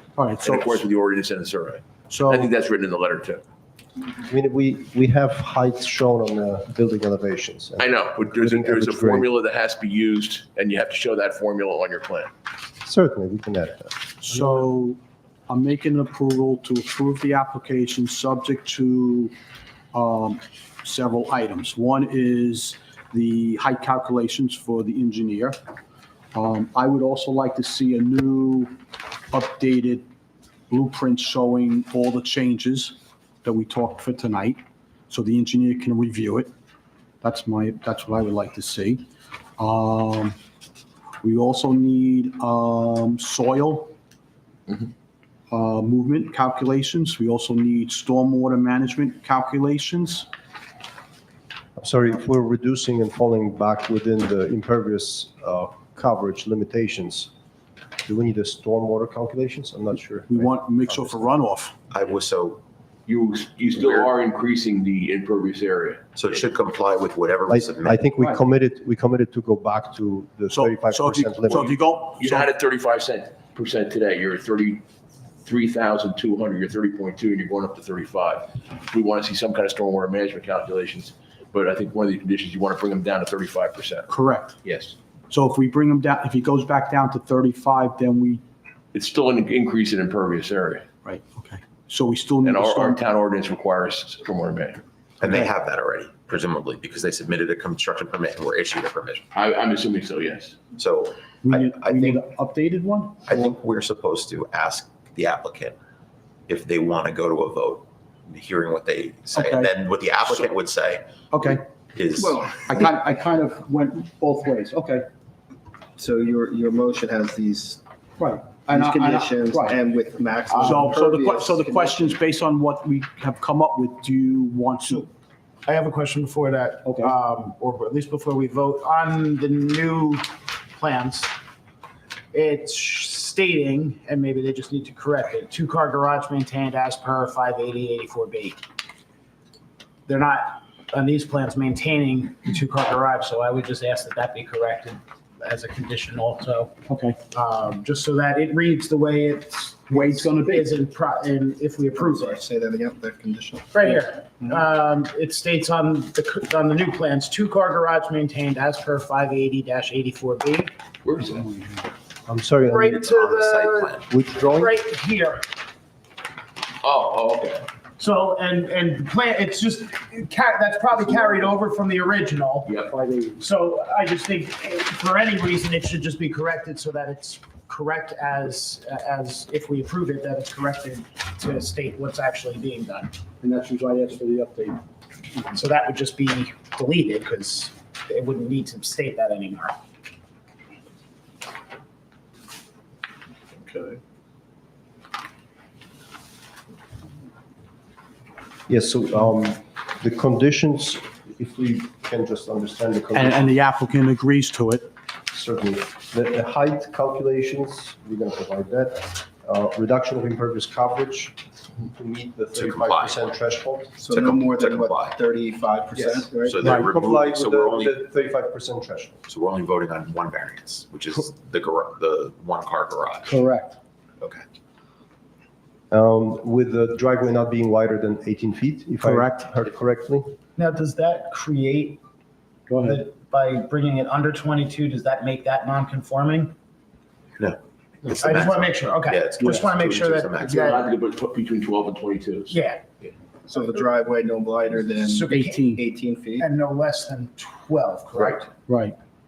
All right, in so, accordance with the ordinance and the survey. so, I think that's written in the letter too. I mean, we, we have heights shown on the building elevations. I know, but there's, a- there's a Average grade. formula that has to be used, and you have to show that formula on your plan. Certainly, we can add that. so I'm making an approval to approve the application subject to um, several items. One is the height calculations for the engineer. Um, I would also like to see a new updated blueprint showing all the changes that we talked for tonight, so the engineer can review it. That's my, that's what I would like to see. Um, We also need um, soil uh, movement calculations. We also need stormwater management calculations. I'm sorry, if we're reducing and falling back within the impervious uh, coverage limitations, do we need a stormwater calculations? I'm not sure. We want to make sure for runoff. I was so, You, you still Where- are increasing the impervious area. so it should comply with whatever I, we submit. I think we Right. committed, we committed to go back to the So, thirty-five so if you, percent so if limit. you go, You're so- not at thirty-five cent, percent today, you're at thirty-three thousand two hundred, you're thirty point two, and you're going up to thirty-five. We want to see some kind of stormwater management calculations, but I think one of the conditions, you want to bring them down to thirty-five percent. correct. Yes. So if we bring him down, if he goes back down to 35, then we, It's still an increase in impervious area, right, okay. So we still need and a our, our storm. town ordinance requires stormwater management. And they have that already, presumably, because they submitted a construction permit and were issued a permit. I, I'm assuming so, yes. So We I- need, I we need think- an updated one? I think we're supposed to ask the applicant if they want to go to a vote, hearing what they say. And Okay. then what the applicant would say Okay, is, Well, I kind, I kind of went both ways, okay, so your, your motion has these, right. And these I- and I- conditions right. and with maximum. So, so the, que- impervious so the condition. question's based on what we have come up with, do you want to? I have a question before that. Okay. um, Or at least before we vote on the new plans. It's stating, and maybe they just need to correct it, two-car garage maintained as per 580-84B. They're not, on these plans, maintaining the two-car garage, so I would just ask that that be corrected as a condition also, Okay, um, just so that it reads the way it's, way it's gonna be. is in, pro- in if we approve it. Sorry, Say that again, that conditional. Right here. Um, it states on the, c- on the new plans, two-car garage maintained as per five eighty eighty-four B. Where is that? I'm sorry, Right on to it's on the site plan. the, which drawing? right here. Oh, oh, okay. So, and, and the plan, it's just, ca- that's probably carried over from the original. Yep. So I just think eh, for any reason, it should just be corrected so that it's correct as, as if we approve it, that it's corrected to state what's actually being done. And that's usually I asked for the update. So that would just be deleted because it wouldn't need to state that anymore. Okay. Yes, so, um, the conditions, if we can just understand the And, conditions, and the applicant agrees to it. certainly. The, the height calculations, we're gonna provide that. Uh, reduction of impervious coverage to meet the To comply. thirty-five percent threshold. So To no com- more to than what, comply. thirty-five percent, Yes. right? so Right, they're comply removing, with so we're only, the thirty-five percent threshold. so we're only voting on one variance, which is the gar, the one-car garage. Correct. Okay. Um, with the driveway not being wider than 18 feet, if I Correct. heard correctly. Now, does that create, Go ahead. the- by bringing it under 22, does that make that non-conforming? I It's just the want to maximum. make sure, Yeah, okay. it's Just want to 22 make sure is the that, maximum. You're that- allowed to go put- between twelve and twenty-two. yeah, So the driveway no wider than So- Eighteen, eighteen feet, and no less than 12, correct? right.